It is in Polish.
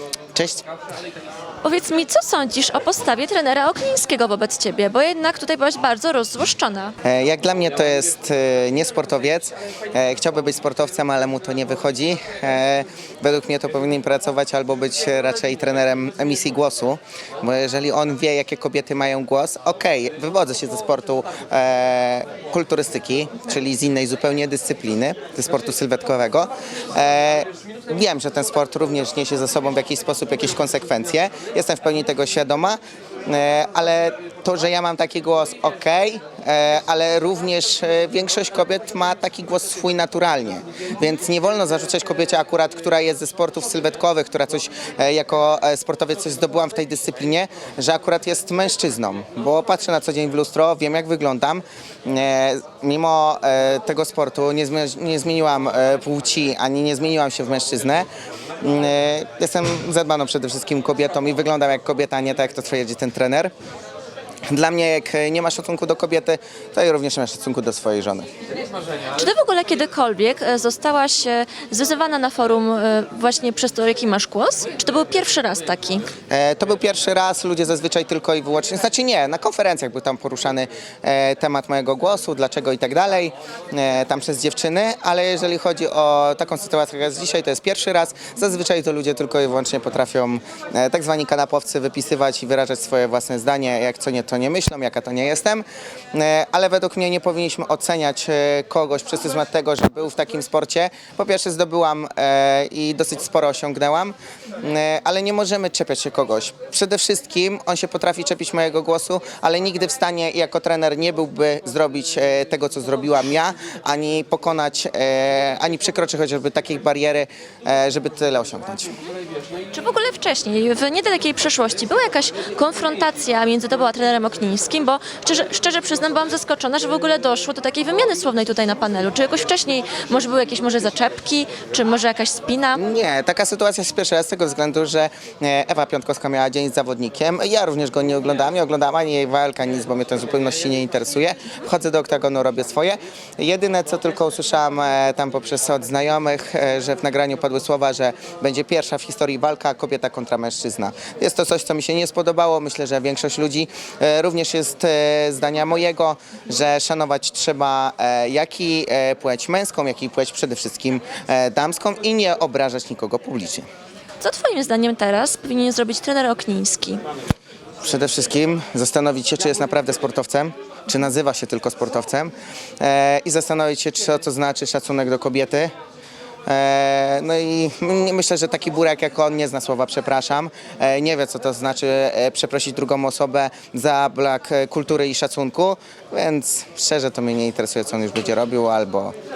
Cześć. Powiedz mi, co sądzisz o postawie trenera Oklińskiego wobec Ciebie, bo jednak tutaj byłaś bardzo rozzłoszczona. E, Jak dla mnie to jest e, nie sportowiec. E, Chciałby być sportowcem, ale mu to nie wychodzi. Według mnie to powinien pracować albo być raczej trenerem emisji głosu, bo jeżeli on wie, jakie kobiety mają głos, okej, wywodzę się ze sportu kulturystyki, czyli z innej zupełnie dyscypliny, ze sportu sylwetkowego. Wiem, że ten sport również niesie ze sobą w jakiś sposób jakieś konsekwencje. Jestem w pełni tego świadoma. E, ale to, że ja mam taki głos, ok, ale również e, większość kobiet ma taki głos swój naturalnie, więc nie wolno zarzucać kobiecie akurat, która jest ze sportów sylwetkowych, która coś e, jako e, sportowiec coś zdobyłam w tej dyscyplinie, że akurat jest mężczyzną, bo patrzę na co dzień w lustro, wiem jak wyglądam, E, mimo e, tego sportu nie, zmie- nie zmieniłam e, płci, ani nie zmieniłam się w mężczyznę, e, Jestem zadbaną przede wszystkim kobietą i wyglądam jak kobieta, a nie tak jak to twierdzi ten trener. Dla mnie, jak nie ma szacunku do kobiety, to i również nie ma szacunku do swojej żony. Czy Ty w ogóle kiedykolwiek e, zostałaś e, zwyzywana na forum e, właśnie przez to, jaki masz głos? Czy to był pierwszy raz taki? E, To był pierwszy raz, ludzie zazwyczaj tylko i wyłącznie, znaczy nie, na konferencjach był tam poruszany e, temat mojego głosu, dlaczego i tak dalej, e, tam przez dziewczyny, ale jeżeli chodzi o taką sytuację jak jest dzisiaj, to jest pierwszy raz. Zazwyczaj to ludzie tylko i wyłącznie potrafią, e, tak zwani kanapowcy, wypisywać i wyrażać swoje własne zdanie, jak co nie, to nie myślą, jaka to nie jestem, e, ale według mnie nie powinniśmy oceniać e, kogoś przez pryzmat tego, że był w takim sporcie. Po pierwsze zdobyłam e, i dosyć sporo osiągnęłam, ale nie możemy czepiać się kogoś. Przede wszystkim on się potrafi czepić mojego głosu, ale nigdy w stanie jako trener nie byłby zrobić tego, co zrobiłam ja, ani pokonać, ani przekroczyć chociażby takiej bariery, żeby tyle osiągnąć. Czy w ogóle wcześniej, w niedalekiej przeszłości, była jakaś konfrontacja między Tobą a trenerem Oklińskim? Bo szczerze, szczerze przyznam, byłam zaskoczona, że w ogóle doszło do takiej wymiany słownej tutaj na panelu. Czy jakoś wcześniej może były jakieś może zaczepki, czy może jakaś spina? Nie, taka sytuacja się spieszyła z tego względu, że e, Ewa Piątkowska miała dzień z zawodnikiem. Ja również go nie oglądałam, nie oglądałam ani jej walk, ani nic, bo mnie to w zupełności nie interesuje. Wchodzę do oktagonu, robię swoje. Jedyne, co tylko usłyszałam e, tam poprzez od znajomych, e, że w nagraniu padły słowa, że będzie pierwsza w historii walka kobieta kontra mężczyzna. Jest to coś, co mi się nie spodobało. Myślę, że większość ludzi również jest e, zdania mojego, że szanować trzeba e, jak i e, płeć męską, jak i płeć przede wszystkim damską i nie obrażać nikogo publicznie. Co Twoim zdaniem teraz powinien zrobić trener Okliński? Przede wszystkim zastanowić się, czy jest naprawdę sportowcem, czy nazywa się tylko sportowcem i zastanowić się, co to znaczy szacunek do kobiety. E, no i myślę, że taki burek jak on nie zna słowa przepraszam, e, nie wie co to znaczy e, przeprosić drugą osobę za brak kultury i szacunku, więc szczerze to mnie nie interesuje, co on już będzie robił albo